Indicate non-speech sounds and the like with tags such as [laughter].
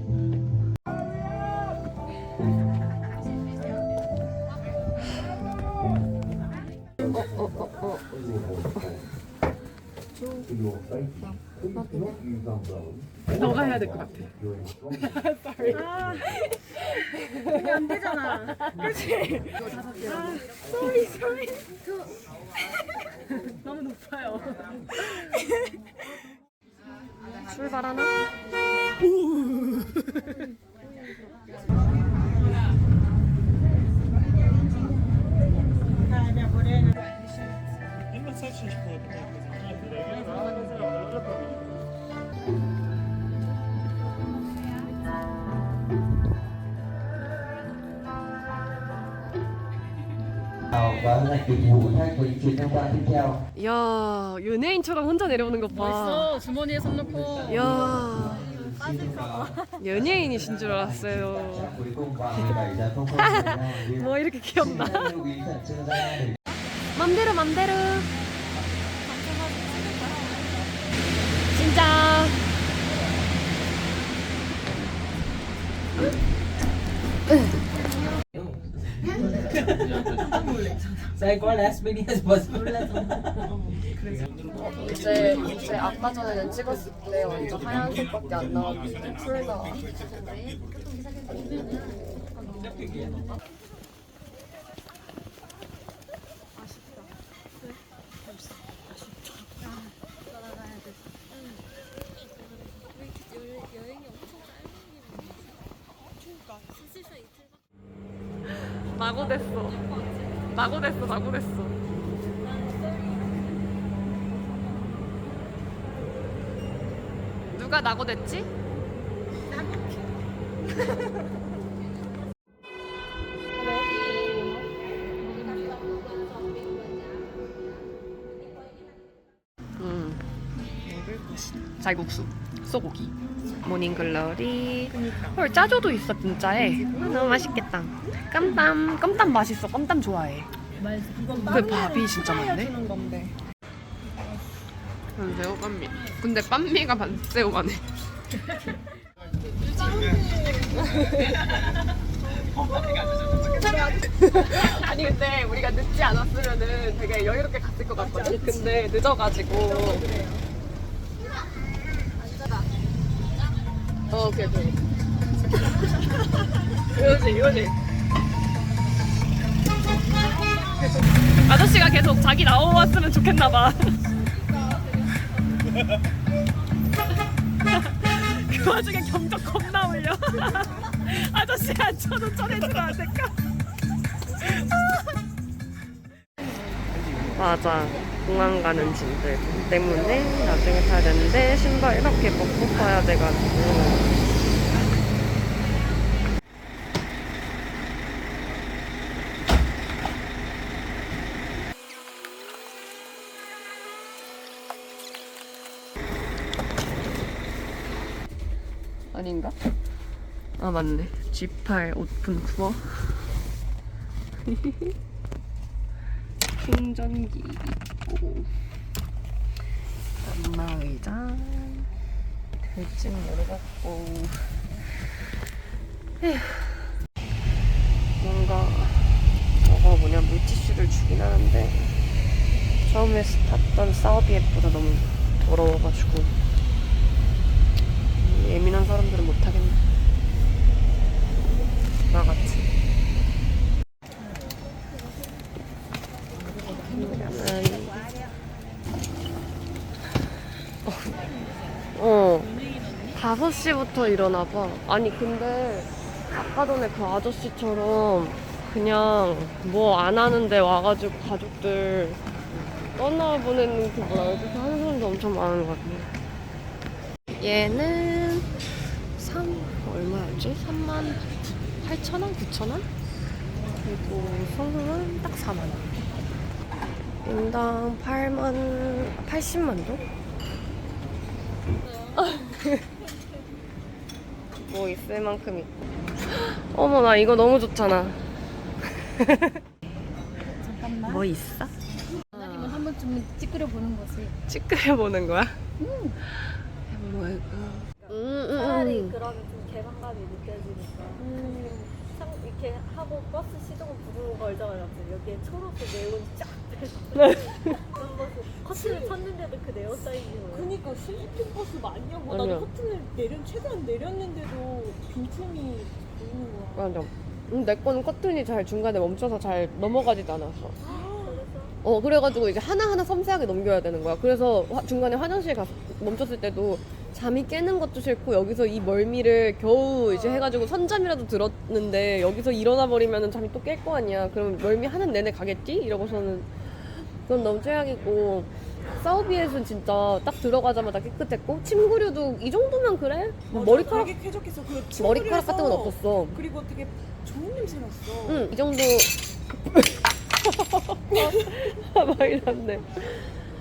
어, 어, 어. 어. 너가 해야 될 것 같아. 이게 안 되잖아. 그렇지. 아, sorry, sorry. 너무 높아요. 출발하나? Và là dịch vụ khác của những chuyến tham quan tiếp theo. 야 연예인처럼 혼자 내려오는 것 봐. 멋있어. 주머니에 손 넣고. 야 연예인이신 줄 알았어요. Cuối cùng vào 17 giờ 00 Việt 뭐 이렇게 귀엽나? 맘대로 맘대로. As many as possible. 이제 이제 아까 전에는 찍었을 때 완전 하얀색밖에 안 나왔는데 풀 나와. 낙오됐어. 낙오됐어. 낙오됐어. 누가 낙오됐지? 음. 쌀국수, 소고기, 모닝글러리. 헐 짜조도 있어 진짜에. 아, 너무 맛있겠다. 깜땀, 깜땀 맛있어. 깜땀 좋아해. 그 밥이 진짜 많네. 새우 빤미. 근데 빤미가 반새우만 해. 아니 근데 우리가 늦지 않았으면은 되게 여유롭게 갔을 것 같거든. 근데 늦어가지고. 어, 오케이 오케이. 이거지 이거지. 아저씨가 계속 자기 나왔으면 좋겠나 봐. [laughs] 그 와중에 경적 겁나 울려. [laughs] 아저씨 앉혀도 전해주면 안 될까? [laughs] 맞아. 공항 가는 짐들 때문에 나중에 타야 되는데 신발 이렇게 벗고 타야 돼가지고. 아닌가? 아 맞네. G8 오픈 투어. [laughs] 충전기 있고 안마 의자 들증 열어봤고. 에휴. 뭔가 저거 뭐냐 물티슈를 주긴 하는데 처음에 탔던 사우비앱보다 너무 더러워가지고. 예민한 사람들은 못하겠네. 나 같이 어. 5시부터 일어나 봐. 아니, 근데 아까 전에 그 아저씨처럼 그냥 뭐 안 하는데 와가지고 가족들 떠나보내는 그 뭐라 해야 되지? 하는 사람도 엄청 많은 것 같네. 얘는 3, 얼마였지? 3만 8천 원? 9천 원? 그리고 소금은 딱 4만 원. 인당 8만, 80만 [laughs] 동? 뭐 있을 만큼 있고. 어머, 나 이거 너무 좋잖아. 잠깐만. 뭐 있어? 아니면 한 번쯤은 찌끄려 보는 거지. 찌끄려보는 거야? 뭐야, 이거. 음, 음, 차라리 음. 그러면 좀 개방감이 느껴지니까. 상 이렇게 하고 버스 시동 거 알잖아요. 여기에 초록색 네온 쫙 그런 버스 커튼을 쳤는데도 그 네온 거예요. 그니까 슬리핑 버스 많냐고 아니야. 나도 커튼을 내려 최대한 내렸는데도 빈틈이 보이는 거야 맞아. 음, 내 거는 커튼이 잘 중간에 멈춰서 잘 넘어가지도 않았어. 어, 그래가지고 이제 하나하나 섬세하게 넘겨야 되는 거야. 그래서 화- 중간에 화장실 가서 멈췄을 때도 잠이 깨는 것도 싫고 여기서 이 멀미를 겨우 이제 해가지고 선잠이라도 들었는데 여기서 일어나 버리면 잠이 또 깰 거 아니야. 그럼 멀미 하는 내내 가겠지? 이러고서는 그건 너무 최악이고 사우비에서는 진짜 딱 들어가자마자 깨끗했고 침구류도 이 정도면 그래? 뭐 맞아, 머리카락 되게 쾌적해서 그 머리카락 같은 건 침구류에서 없었어. 그리고 되게 좋은 냄새 났어 응, 이 정도. [laughs] 많이 났네.